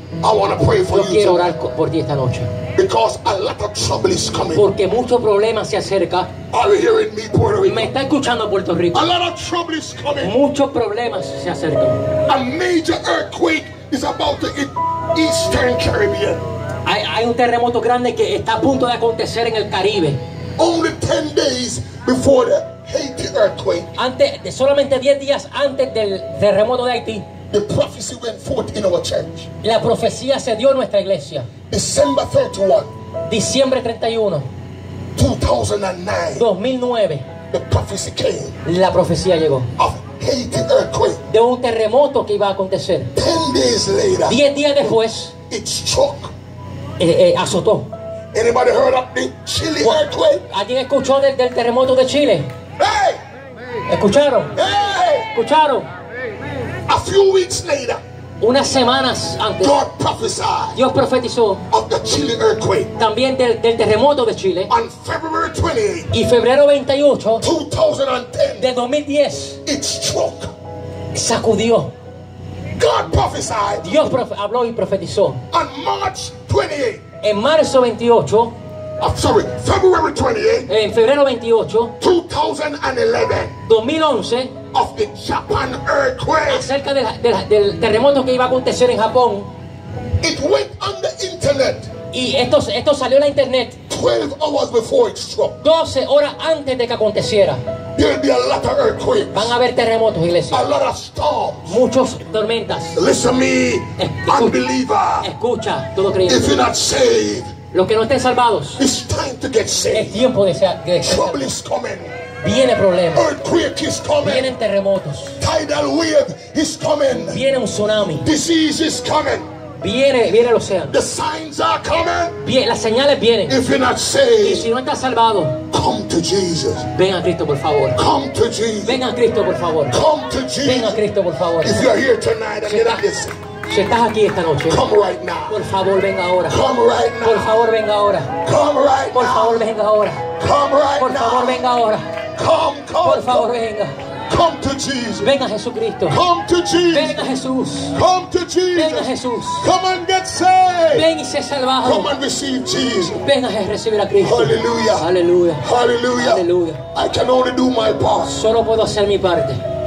I want to pray for yo you quiero orar por ti esta noche. because a lot of trouble is coming. Porque mucho problema se acerca. Are you hearing me, Puerto Me Rico? está escuchando Puerto Rico. A lot of trouble is coming. Muchos problemas se acercan. A major earthquake is about to hit Eastern Caribbean. Hay, hay un terremoto grande que está a punto de acontecer en el Caribe. Only 10 days before the Haiti earthquake, Antes, solamente 10 días antes del terremoto de Haití, the prophecy went forth in our church. la profecía se dio en nuestra iglesia. December 31, Diciembre 31, 2009, 2009, the prophecy came la profecía llegó. of Haiti earthquake. De un terremoto que iba a acontecer. 10 days later, 10 días después, it struck. Eh, eh, azotó. Anybody heard of the Chile earthquake? ¿Alguien escuchó del, del terremoto de Chile? Hey! ¿Escucharon? Hey! ¿Escucharon? A few weeks later, Unas semanas antes, God prophesied Dios profetizó of the Chile earthquake. también del, del terremoto de Chile. On February 28, Y febrero 28 2010, de 2010 it struck. sacudió. God prophesied Dios profe- habló y profetizó. on March 28. En marzo 28, I'm sorry, February 28, en febrero 28, 2011, 2011, of the Japan earthquake. acerca de la- de la- del terremoto que iba a acontecer en Japón. It went on the internet Y esto, esto salió en la internet 12 hours before it struck. 12 horas antes de que aconteciera. Be a lot of earthquakes, Van a haber terremotos, iglesia. a lot of storms. Muchos tormentas. Listen me, unbeliever. Escucha, todo If creyente. you're not saved, Los que no estén salvados, it's time to get es saved. tiempo de ser. de ser Trouble is coming. Viene problema. Earthquake is coming. Vienen terremotos. Tidal wave is coming. Viene un tsunami. Disease is coming. Viene, viene el océano. The signs are coming. Las señales vienen. If you're not Y saved, si no estás salvado, come to Jesus. ven a Cristo, por favor. Come to Jesus. Ven a Cristo, por favor. Come to Ven a Jesus. Cristo, por favor. If you're here tonight and you're not yet saved, Si estás aquí esta noche, come right now. por favor, venga ahora. Come right Por now. favor, venga ahora. Come right Por favor, venga ahora. Come right Por favor, venga ahora. Come, Por favor, venga. Come to Jesus. Venga Jesucristo. Come to Jesus. Venga Jesús. Come to Venga Jesus. Jesús. Come and get saved. Ven y sé salvado. Come and receive Jesus. Venga a recibir a Cristo. Hallelujah. Aleluya. Hallelujah. Aleluya. I can only do my part. Solo puedo hacer mi parte.